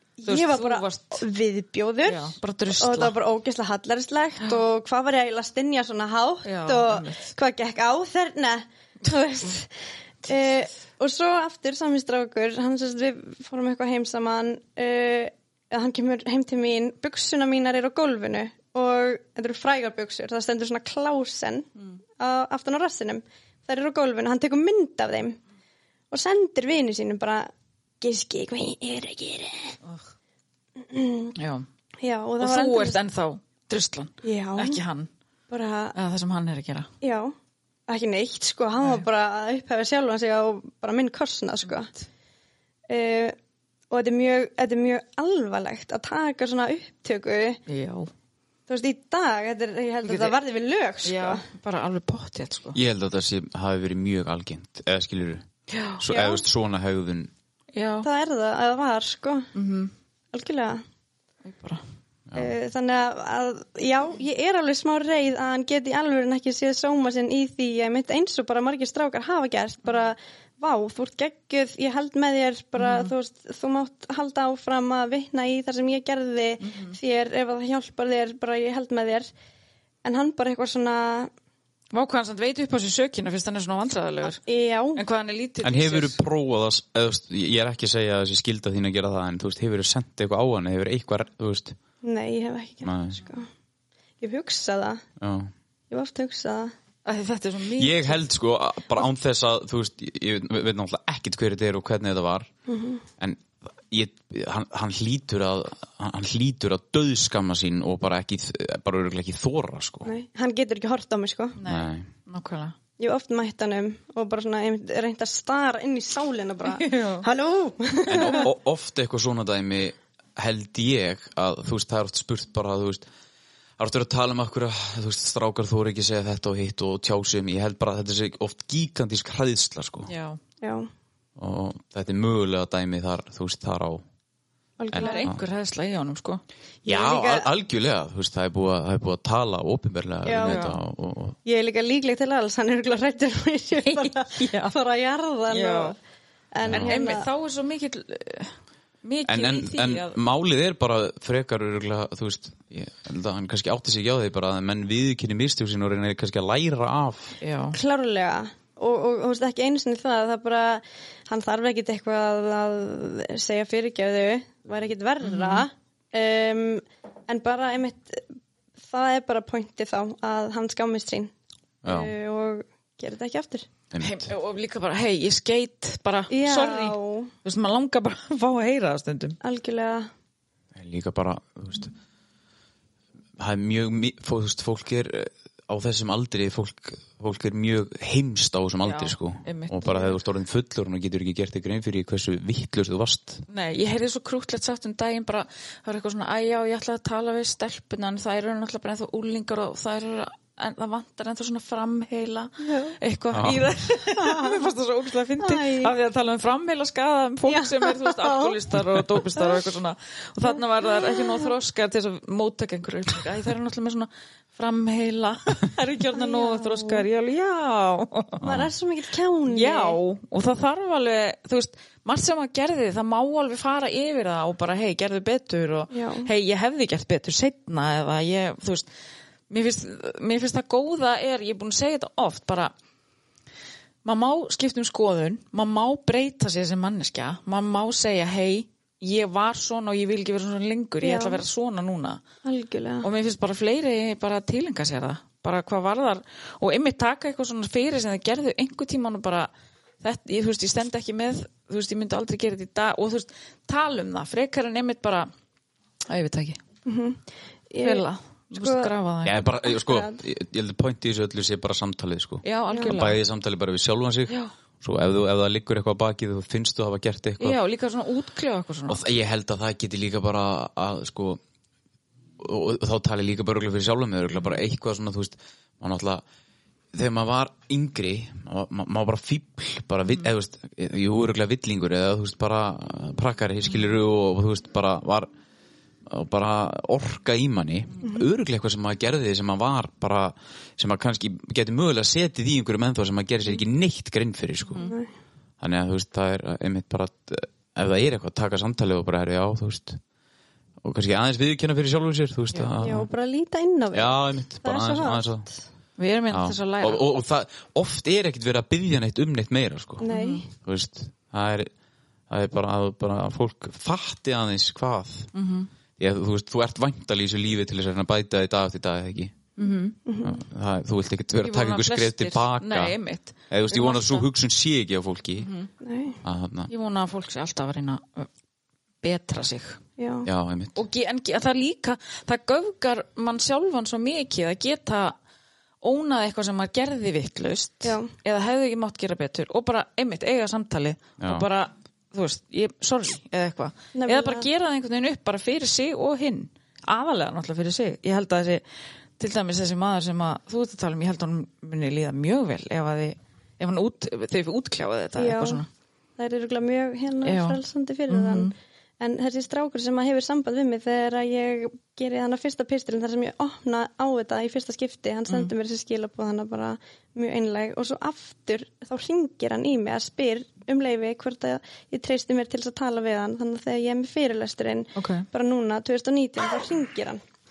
Þú ég veist, var þú bara varst- viðbjóður Já, bara og þetta drusla. var bara ógeðslega hallarslegt og hvað var ég eiginlega að stinja svona hátt Já, og einmitt. hvað gekk á þarna þú veist uh, og svo aftur sami strákur hann sérst við fórum eitthvað heim saman uh, hann kemur heim til mín buksuna mínar eru á gólfinu og þetta eru frægar buksur það stendur svona klásen Mm. á, aftan á rassinum það eru á gólfinu, hann tekur mynd af þeim og sendir vini sínum bara giski hvað ég er að gera Já. Já, og, Og það var þú endalaust- ert ennþá druslan. Já. Ekki hann. bara Eða það sem hann er að gera. Já, ekki neitt sko, hann var bara að upphefa sjálfan sig á bara minn korsna sko. Uh, og þetta er, mjög, þetta er mjög alvarlegt að taka svona upptöku, Já. þú veist, í dag, þetta er, ég held Ég að það geti- varði við lög sko. Já. Bara alveg pottjætt, sko. ég held að það sé, hafi verið mjög algengt eða skilur Svo, Já. eða þú veist, svona hegðun Já. Það er það að það var sko, Mhm. algjörlega. Ég bara. Uh, þannig að, að, já, ég er alveg smá reið að hann geti alveg en ekki séð sóma sinn í því ég mitt eins og bara margir strákar hafa gert, bara, vá, þú ert geggjöð, ég held með þér, bara, þú veist, þú mátt halda áfram að vitna í þar sem ég gerði þér, ef það hjálpar þér, bara, ég held með þér, en hann bara eitthvað svona, Vá hvað hann samt veit upp á sér sökina fyrst hann er svona vandræðalegur. já, En hvað hann er lítill En í hefur sér. þú prófað að, eða, þú veist, ég er ekki að segja að þessi skilda þín að gera það, en þú veist, hefur þú sendt eitthvað á hann, hefur eitthvað, þú veist, nei, ég hef ekki gert Nei. það, sko, ég hef hugsað það, já. ég hef oft hugsað það, Af því Þetta er svo mikið. Ég held sko, að- bara án þess að, þú veist, ég, ég veit- veit náttúrulega ekkit hverju þetta er og hvernig þetta var, Mhm. en ég, hann, hann hlýtur að, hann hann hlýtur að döðskamma sín og bara ekki, bara örgulega ekki þóra, sko. nei, hann getur ekki hort á mig, sko. Nei. Nákvæmlega. Ég hef oft mætt hann um og bara svona einmitt reynt að stara inn í sálina bara, Já. halló! en o- o- oft eitthvað svona dæmi held ég að þú veist það er oft spurt bara þú veist það er oft verið að tala um okkur að þú veist strákar þú ekki að segja þetta og hitt og tjásum ég held bara að þetta sé oft gigantísk hræðsla sko Já. Já, og þetta er mögulega dæmi þar þú veist þar á Það er algjörlega. einhver hæðsla í honum, sko. Já, er líka- al- algjörlega, þú veist, það er búið að, það er búið að tala opinberlega Já, um já. þetta og, og Ég er líka líkleg til alls, hann er ykkur hrættur og ég sé bara, Já. bara að jarða hann Já. og... En, En hérna- einmitt, þá er svo mikill eh, mikið en, en, í því en að málið er bara frekar örgulega, þú veist, ég held að hann kannski átti sig ekki á því bara að menn viðkynni mistjóksinn og reynir kannski að læra af Já, klárlega og, og, og þú veist ekki einu sinni það það er bara, hann þarf ekkit eitthvað að segja fyrirgefðu væri ekkit verra Mhm. um, en bara einmitt það er bara pointi þá að hann skámist sín Já. uh, og gerir þetta ekki aftur einmitt. heim, og líka bara, hei, ég skeit bara, Já. sorry Þú veist, maður langar bara að fá að heyra það stundum algjörlega En líka bara, þú veist, það er mjög, mi- fó- þú veist, fólk er eh, á þessum aldri, fólk, fólk er mjög heimst á þessum aldri, sko. einmitt. Og bara þegar þú ert orðin fullur og getur ekki gert þig grein fyrir því hversu vittlust þú varst. Nei, ég heyrði svo krútlegt sagt um daginn bara, það var eitthvað svona, æjá, ég ætlaði að tala við stelpuna, en það eru náttúrulega bara ennþá úlingar og það eru en það vantar ennþá svona framheila eitthvað í það mér fannst það svo ógustlega fyndi Æ. af því að tala um framheila skada um fólk Já. sem er þú veist alkoholistar og dópistar og eitthvað svona og þarna var það ekki nóg þroskar til þess að móttaka einhverju upplýsingar. Æ, það eru náttúrulega með svona framheila það eru ekki orðna nóg þroskar já, já maður er svo mikill kjáni Já, og það þarf alveg, þú veist, margt sem maður gerði, það má alveg fara yfir það og bara, hei, gerðu betur og Já. hei, ég hefði gert betur setna eða ég, þú veist, mér finnst, mér finnst það góða er, ég er búin að segja þetta oft, bara, maður má skipta um skoðun, maður má breyta sér sem manneskja, maður má segja, hei, ég var svona og ég vil ekki vera svona lengur, ég Já. ætla að vera svona núna algjörlega og mér finnst bara fleiri bara tilenga sér það bara hvað varðar og einmitt taka eitthvað svona fyrir sem þið gerðu einhver tíman og bara þetta, ég, þú veist, ég stend ekki með þú veist, ég myndi aldrei gera þetta í dag og þú veist, tala um það, frekar en einmitt bara að ég veit það ekki, Ég- fela þú veist, grafa það, Ég er bara, ég, sko, Akkurat. ég, ég held að pointi í þessu öllu sé bara samtalið, sko. já, algjörlega Bæði samtalið bara við sjálfan sig. Já. Svo ef, þú, ef það liggur eitthvað að baki þú finnst þú hafa gert eitthvað já, líka svona útkljóða eitthvað svona og þa- ég held að það geti líka bara að sko og, og þá tali líka bara örugglega fyrir sjálfum mig, örugglega bara eitthvað svona, þú veist, maður náttúrulega þegar maður var yngri maður ma- maður bara fíbl, bara vill, eða, þú veist, jú, örugglega villingur eða, þú veist, bara eh, prakkari, skilur og, og þú veist, bara var og bara orka í manni mm Mhm. eitthvað sem maður gerði sem maður var bara, sem maður kannski geti mögulega setið í einhverjum ennþá sem maður gerir sér ekki neitt grinn fyrir, sko Mhm. þannig að þú veist, það er einmitt bara að- ef það er eitthvað, taka samtalið og bara er já, þú veist og kannski aðeins viðurkenna fyrir sjálfum sér, þú veist að, Já, og bara líta inn á við. já, einmitt, það bara er aðeins, svo aðeins að, hægt. Við erum einnig þess já. að og, læra og, og það, oft er ekkert verið að byggja neitt um neitt meira, sko Nei, Mm. þú veist, það er, það er bara, að, bara að fólk fatti aðeins hvað mm Mhm. -hmm. þú veist, þú ert væntal í þessu lífi til þess að reyna að bæta í dag eftir dag eða ekki mm -hmm. það, þú vilt ekkert vera Ég að taka Mhm. vona einhver skref flestir- tilbaka Nei, einmitt. Eða, þú veist, ég Ég vona að vona svo það. Mhm. hugsun sé ekki á fólki nei, að þarna, Ég vona að fólk sé alltaf að reyna að betra sig. já. já, einmitt Og ge- en ge- það líka, það göfgar mann sjálfan svo mikið að geta ónað eitthvað sem maður gerði vittlust Já. eða hefði ekki mátt gera betur og bara einmitt eiga samtali Já. og bara, þú veist, ég, sorry eða eitthvað. Nefnilega. Eða bara gera það einhvern veginn upp bara fyrir sig og hinn. Aðalega náttúrulega fyrir sig. Ég held að þessi, til dæmis þessi maður sem að þú ert að tala um, ég held að hann muni líða mjög vel ef að þið, ef hann út, þau útkljáði þetta Já, eitthvað svona. það er örgulega mjög hérna Já. frelsandi fyrir þann en þessi strákur sem að hefur samband við mig þegar að ég geri þannig að fyrsta pistilin þar sem ég opna á þetta í fyrsta skipti hann sendur mér þessi skilabóð þannig að bara mjög einleg og svo aftur þá ringir hann í mig að spyr um leifi hvort að ég treysti mér til þess að tala við hann þannig að þegar ég er með fyrirlesturinn Ok. bara núna 2019 þá ringir hann